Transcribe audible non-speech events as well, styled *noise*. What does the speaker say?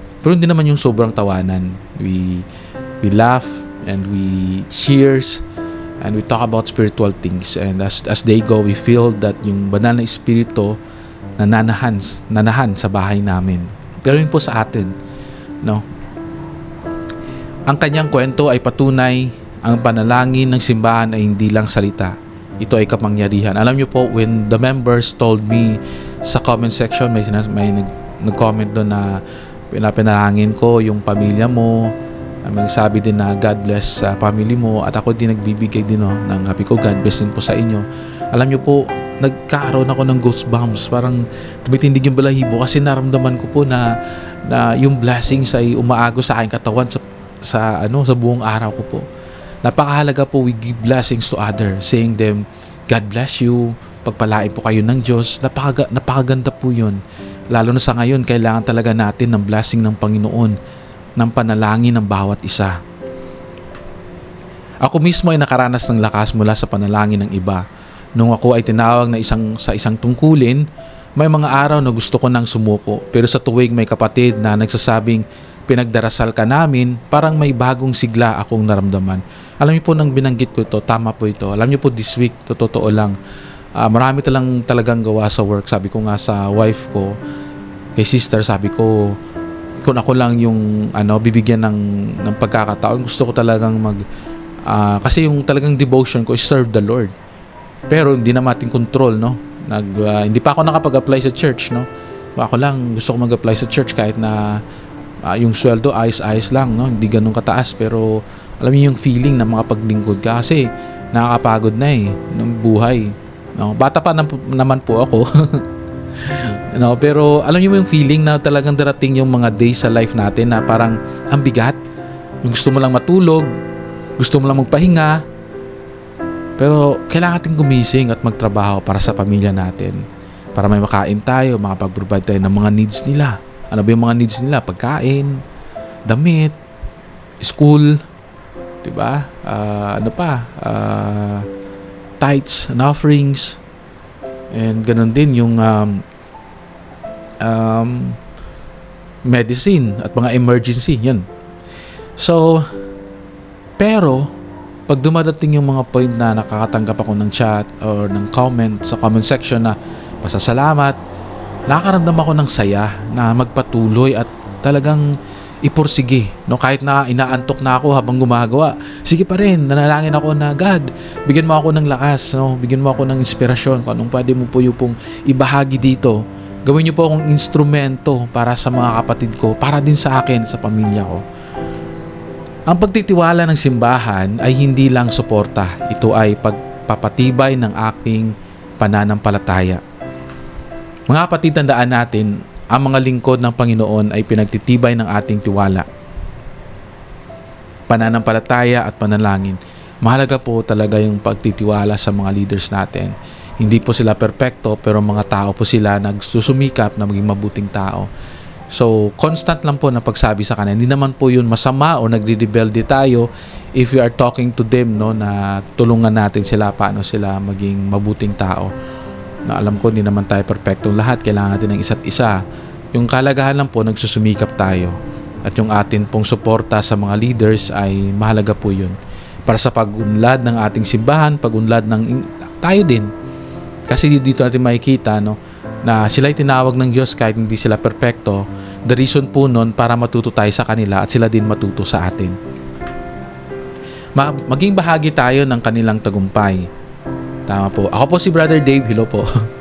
Pero hindi naman yung sobrang tawanan. We, we laugh and we cheers and we talk about spiritual things. And as, as they go, we feel that yung banal na espiritu nananahan, nanahan sa bahay namin. Pero yun po sa atin. No? Ang kanyang kwento ay patunay ang panalangin ng simbahan ay hindi lang salita ito ay kapangyarihan. Alam niyo po, when the members told me sa comment section, may, sinas- may nag, nag-comment doon na pinapinalangin ko yung pamilya mo. Ah, May sabi din na God bless sa family mo at ako din nagbibigay din no, ng happy ko God bless din po sa inyo. Alam niyo po, nagkaroon ako ng goosebumps. Parang tumitindig yung balahibo kasi naramdaman ko po na na yung blessings ay umaago sa aking katawan sa sa ano sa buong araw ko po. Napakahalaga po we give blessings to others, saying them, God bless you, pagpalain po kayo ng Diyos. Napakaga, napakaganda po yun. Lalo na sa ngayon, kailangan talaga natin ng blessing ng Panginoon, ng panalangin ng bawat isa. Ako mismo ay nakaranas ng lakas mula sa panalangin ng iba. Nung ako ay tinawag na isang, sa isang tungkulin, may mga araw na gusto ko nang sumuko. Pero sa tuwing may kapatid na nagsasabing pinagdarasal ka namin, parang may bagong sigla akong naramdaman. Alam niyo po nang binanggit ko ito, tama po ito. Alam niyo po this week, to totoo lang, ah, marami talang talagang gawa sa work. Sabi ko nga sa wife ko, kay sister, sabi ko, kung ako lang yung ano bibigyan ng ng pagkakataon gusto ko talagang mag ah, kasi yung talagang devotion ko is serve the Lord pero hindi na mating control no nag ah, hindi pa ako nakapag-apply sa church no ako lang gusto ko mag-apply sa church kahit na ah, yung sweldo ayos-ayos lang no hindi ganun kataas pero alam niyo yung feeling na mga paglingkod ka kasi nakakapagod na eh ng buhay no bata pa nam- naman po ako *laughs* no, pero alam niyo yung feeling na talagang darating yung mga days sa life natin na parang ang bigat. Yung gusto mo lang matulog, gusto mo lang magpahinga, pero kailangan natin gumising at magtrabaho para sa pamilya natin. Para may makain tayo, makapag-provide tayo ng mga needs nila. Ano ba yung mga needs nila? Pagkain, damit, school, 'di ba? Ah, ano pa? Ah, tithes and offerings. And ganun din yung um, um, medicine at mga emergency. Yan. So, pero, pag dumadating yung mga point na nakakatanggap ako ng chat or ng comment sa comment section na pasasalamat, nakakaramdam ako ng saya na magpatuloy at talagang ipursige. No? Kahit na inaantok na ako habang gumagawa, sige pa rin, nanalangin ako na, God, bigyan mo ako ng lakas, no? bigyan mo ako ng inspirasyon kung anong pwede mo po yung pong ibahagi dito. Gawin niyo po akong instrumento para sa mga kapatid ko, para din sa akin, sa pamilya ko. Ang pagtitiwala ng simbahan ay hindi lang suporta. Ito ay pagpapatibay ng aking pananampalataya. Mga kapatid, tandaan natin, ang mga lingkod ng Panginoon ay pinagtitibay ng ating tiwala. Pananampalataya at panalangin. Mahalaga po talaga yung pagtitiwala sa mga leaders natin. Hindi po sila perpekto pero mga tao po sila nagsusumikap na maging mabuting tao. So, constant lang po na pagsabi sa kanila. Hindi naman po yun masama o nagre-rebelde tayo if we are talking to them no na tulungan natin sila paano sila maging mabuting tao. Na alam ko hindi naman tayo perpektong lahat, kailangan natin ng isa't isa. Yung kalagahan lang po nagsusumikap tayo. At yung atin pong suporta sa mga leaders ay mahalaga po yun. Para sa pagunlad ng ating simbahan, pagunlad ng tayo din. Kasi dito natin makikita no, na sila tinawag ng Diyos kahit hindi sila perpekto. The reason po nun para matuto tayo sa kanila at sila din matuto sa atin. Ma- maging bahagi tayo ng kanilang tagumpay. Tama po. Ako po si Brother Dave. Hello po.